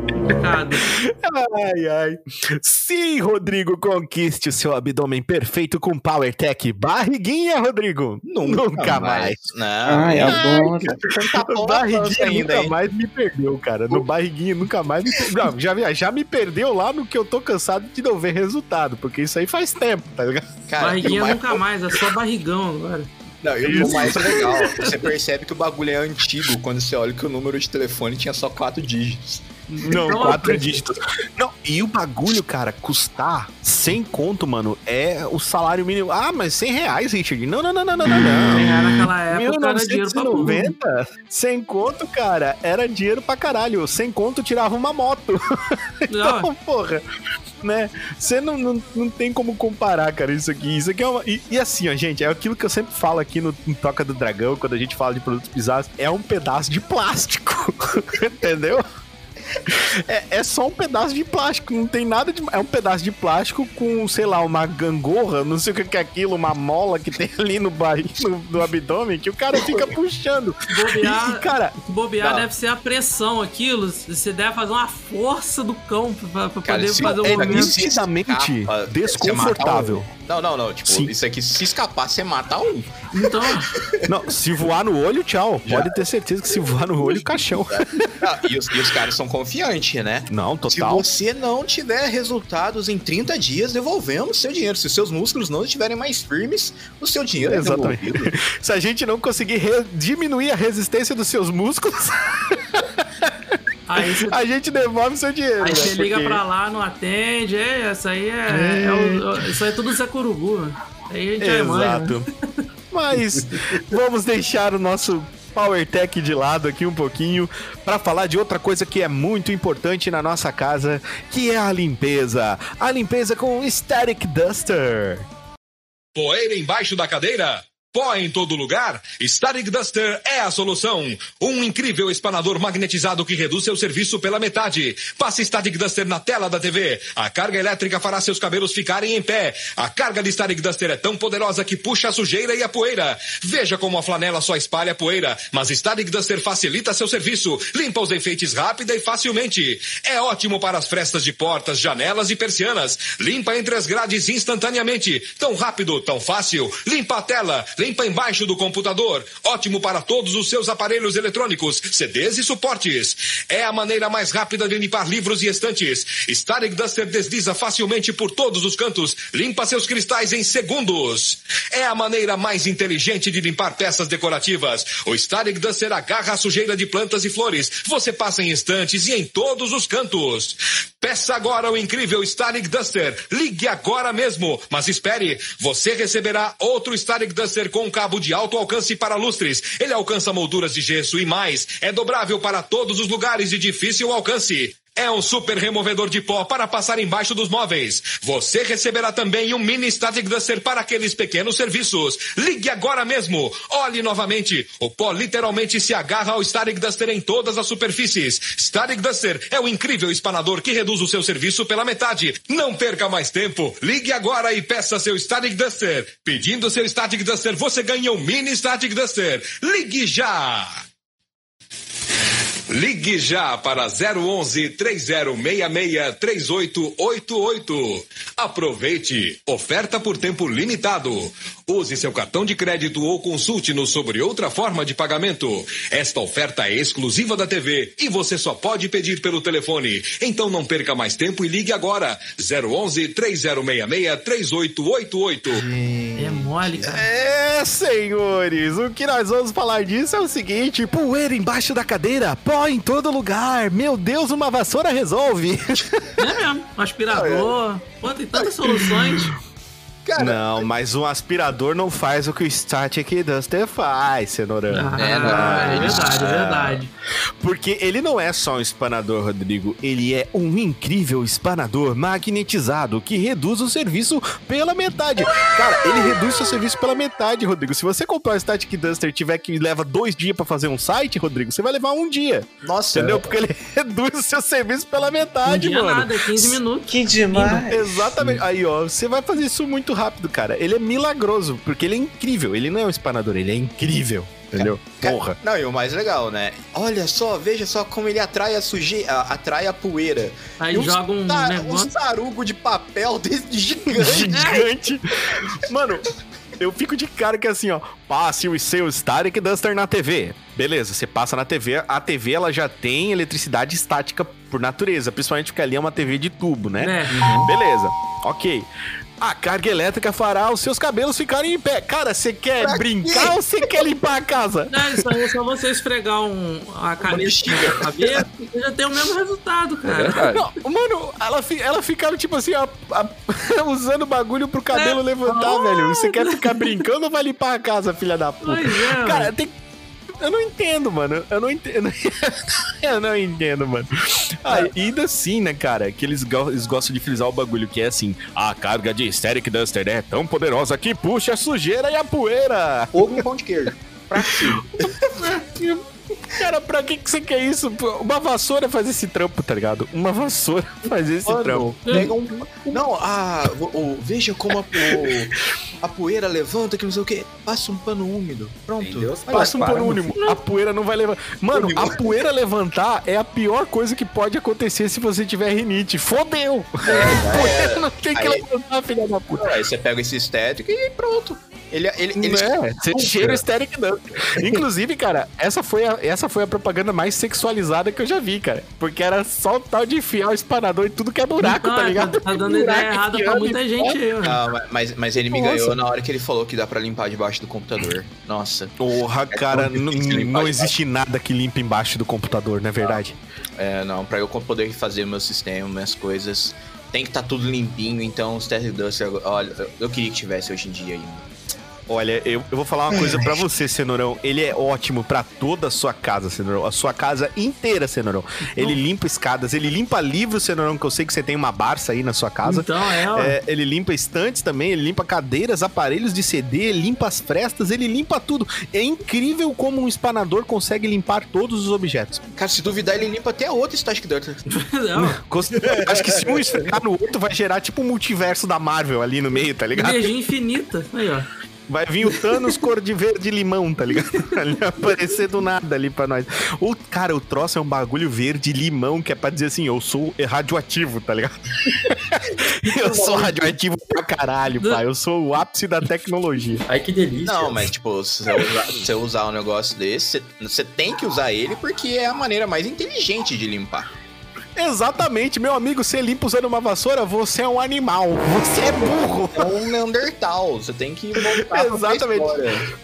Ai, ai. Sim, Rodrigo, conquiste o seu abdômen perfeito com PowerTech. Barriguinha, Rodrigo. Nunca, mais. Não. Ai, adoro. Tá barriguinha ainda, nunca hein? mais me perdeu, cara. No barriguinha nunca mais me perdeu. Não, já, já me perdeu lá no que eu tô cansado de não ver resultado, porque isso aí faz tempo, tá ligado? Cara, Barriguinha mais- nunca mais, é só barrigão agora. Não, e o mais legal, você percebe que o bagulho é antigo quando você olha que o número de telefone tinha só quatro dígitos. Não, Então, quatro eu- dígitos. Não, e o bagulho, cara, custar 100 conto, mano, é o salário mínimo. Ah, mas 100 reais, Richard. Não, não, não, não, não, não. não. Naquela época era dinheiro pra burro. 1990, 100 conto, cara, era dinheiro pra caralho. 100 conto tirava uma moto. Não, Então, porra, né? Você não, não, não tem como comparar, cara, isso aqui. Isso aqui é uma. E, e assim, ó, gente, é aquilo que eu sempre falo aqui no, no Toca do Dragão, quando a gente fala de produtos bizarros, é um pedaço de plástico. Entendeu? É, é só um pedaço de plástico, não tem nada de. É um pedaço de plástico com, sei lá, uma gangorra, não sei o que é aquilo, uma mola que tem ali no barriga, no, no abdômen, que o cara fica puxando. Bobear, e, cara, bobear Não. deve ser a pressão, aquilo. Você deve fazer uma força do cão pra, pra Cara, poder se- fazer o é, movimento. nitidamente escapa, desconfortável. Não, não, não. Tipo, Sim. isso aqui, se escapar, você mata um. Então, Não, se voar no olho, tchau. Pode ter certeza que se voar no olho, caixão. Ah, e, os, e os caras são confiantes, né? Não, Se total. você não tiver resultados em 30 dias, devolvemos seu dinheiro. Se os seus músculos não estiverem mais firmes, o seu dinheiro é Exatamente. devolvido. Se a gente não conseguir re- diminuir a resistência dos seus músculos, aí você a gente devolve seu dinheiro. Aí né? você liga Porque- pra lá, não atende, é, essa aí é. é o- isso aí é tudo Zé Curubu. Aí a gente é mãe. né? Exato. Mas vamos deixar o nosso Power Tech de lado aqui um pouquinho para falar de outra coisa que é muito importante na nossa casa, que é a limpeza. A limpeza com Static Duster. Poeira embaixo da cadeira? Pó em todo lugar? Static Duster é a solução. Um incrível espanador magnetizado que reduz seu serviço pela metade. Passe Static Duster na tela da TV. A carga elétrica fará seus cabelos ficarem em pé. A carga de Static Duster é tão poderosa que puxa a sujeira e a poeira. Veja como a flanela só espalha poeira, mas Static Duster facilita seu serviço. Limpa os enfeites rápida e facilmente. É ótimo para as frestas de portas, janelas e persianas. Limpa entre as grades instantaneamente. Tão rápido, tão fácil. Limpa a tela. Limpa embaixo do computador. Ótimo para todos os seus aparelhos eletrônicos, CDs e suportes. É a maneira mais rápida de limpar livros e estantes. Static Duster desliza facilmente por todos os cantos. Limpa seus cristais em segundos. É a maneira mais inteligente de limpar peças decorativas. O Static Duster agarra a sujeira de plantas e flores. Você passa em estantes e em todos os cantos. Peça agora o incrível Static Duster. Ligue agora mesmo. Mas espere, você receberá outro Static Duster com um cabo de alto alcance para lustres. Ele alcança molduras de gesso e mais. É dobrável para todos os lugares de difícil alcance. É um super removedor de pó para passar embaixo dos móveis. Você receberá também um mini Static Duster para aqueles pequenos serviços. Ligue agora mesmo. Olhe novamente. O pó literalmente se agarra ao Static Duster em todas as superfícies. Static Duster é o incrível espanador que reduz o seu serviço pela metade. Não perca mais tempo. Ligue agora e peça seu Static Duster. Pedindo seu Static Duster, você ganha um mini Static Duster. Ligue já! Ligue já para 011 3066 3888. Aproveite. Oferta por tempo limitado. Use seu cartão de crédito ou consulte-nos sobre outra forma de pagamento. Esta oferta é exclusiva da TV e você só pode pedir pelo telefone. Então não perca mais tempo e ligue agora. 011 3066 3888. É mole, cara. É, senhores, o que nós vamos falar disso é o seguinte: poeira embaixo da cadeira, pó em todo lugar. Meu Deus, uma vassoura resolve. É mesmo. Um aspirador. Pô, tem tantas soluções. Não, mas um aspirador não faz o que o Static Duster faz, Cenourão. Ah, É, não, é é verdade, é verdade. Porque ele não é só um espanador, Rodrigo. Ele é um incrível espanador magnetizado que reduz o serviço pela metade. Cara, ele reduz seu serviço pela metade, Rodrigo. Se você comprar o Static Duster e tiver que leva dois dias pra fazer um site, Rodrigo, você vai levar um dia. Nossa, Entendeu? Porque ele reduz o seu serviço pela metade, Não tinha mano. nada, é 15 minutos. Que demais. Exatamente. Aí, ó, você vai fazer isso muito rápido, cara. Ele é milagroso, porque ele é incrível. Ele não é um espanador, ele é incrível. Entendeu? Porra. Não, e o mais legal, né? Olha só, veja só como ele atrai a sujeira, atrai a poeira. Aí E joga um ta- negócio. uns tarugo de papel desse gigante. Gigante. Mano, eu fico de cara que assim, ó, passe o seu Static Duster na TV. Beleza, você passa na TV, a TV ela já tem eletricidade estática por natureza, principalmente porque ali é uma TV de tubo, né? É. Beleza, ok. A carga elétrica fará os seus cabelos ficarem em pé. Cara, você quer Pra brincar quê? ou você quer limpar a casa? Não, isso aí é só você esfregar um, a caneta na cabeça e já tem o mesmo resultado, cara. Verdade. Não, mano, ela, fi- ela ficava tipo assim, ó, a- usando o bagulho pro cabelo É. levantar, Ah. velho. Você quer ficar brincando ou vai limpar a casa, filha da puta? Pois é, Cara, mano. tem. Eu não entendo, mano. Eu não entendo. eu não entendo, mano. Ah, ainda assim, né, cara, que eles, go- eles gostam de frisar o bagulho, que é assim: a carga de Static Duster é tão poderosa que puxa a sujeira e a poeira. Ovo e pão de queijo. Pra? Cara, pra que, que você quer isso? Uma vassoura faz esse trampo, tá ligado? Uma vassoura faz esse trampo. Mano, pega um. Não, ah, o- o- veja como a, o- a poeira levanta, que não sei o quê. Passa um pano úmido. Pronto. Entendeu? Passa um pano mano. único. A poeira não vai levar. Mano, a poeira levantar é a pior coisa que pode acontecer se você tiver rinite. Fodeu! a poeira não tem que Aí- levantar, filha da puta. Aí você pega esse estético e pronto. Ele, ele, ele É, você cheira o Steric Duster. Inclusive, cara, essa foi, a, essa foi a propaganda mais sexualizada que eu já vi, cara. Porque era só o tal de enfiar o espanador em tudo que é buraco, tá ligado? Tá dando ideia errada pra muita e- gente aí, mano. Ah, mas, mas ele me Nossa. ganhou na hora que ele falou que dá pra limpar debaixo do computador. Nossa. Porra, cara, n- difícil limpar não de existe nada que limpe embaixo do computador, não é verdade? É, não, pra eu poder fazer meu sistema, minhas coisas, tem que estar tudo limpinho. Então, os Test Duster, olha, eu- eu queria que tivesse hoje em dia ainda. Olha, eu, eu vou falar uma coisa pra você, Cenourão. Ele é ótimo pra toda a sua casa, Cenourão. A sua casa inteira, Cenourão. Ele limpa escadas, ele limpa livros, Cenourão, que eu sei que você tem uma Barça aí na sua casa. Então, é, ó. É, ele limpa estantes também, ele limpa cadeiras, aparelhos de CD, limpa as frestas, ele limpa tudo. É incrível como um espanador consegue limpar todos os objetos. Cara, se duvidar, ele limpa até outro Static Duster. Não, Cons- Acho que se um esfregar no outro, vai gerar tipo um multiverso da Marvel ali no meio, tá ligado? energia infinita. Aí, ó. Vai vir o Thanos cor de verde limão, tá ligado? Ele vai aparecer do nada ali pra nós. O, cara, o troço é um bagulho verde limão que é pra dizer assim, eu sou radioativo, tá ligado? eu sou radioativo pra caralho, pai. Eu sou o ápice da tecnologia. Ai, que delícia. Não, mas tipo, se você usar, se usar um negócio desse, você tem que usar ele porque é a maneira mais inteligente de limpar. Exatamente, meu amigo, você limpa usando uma vassoura, você é um animal. Você é burro. É um Neandertal, você tem que voltar Exatamente.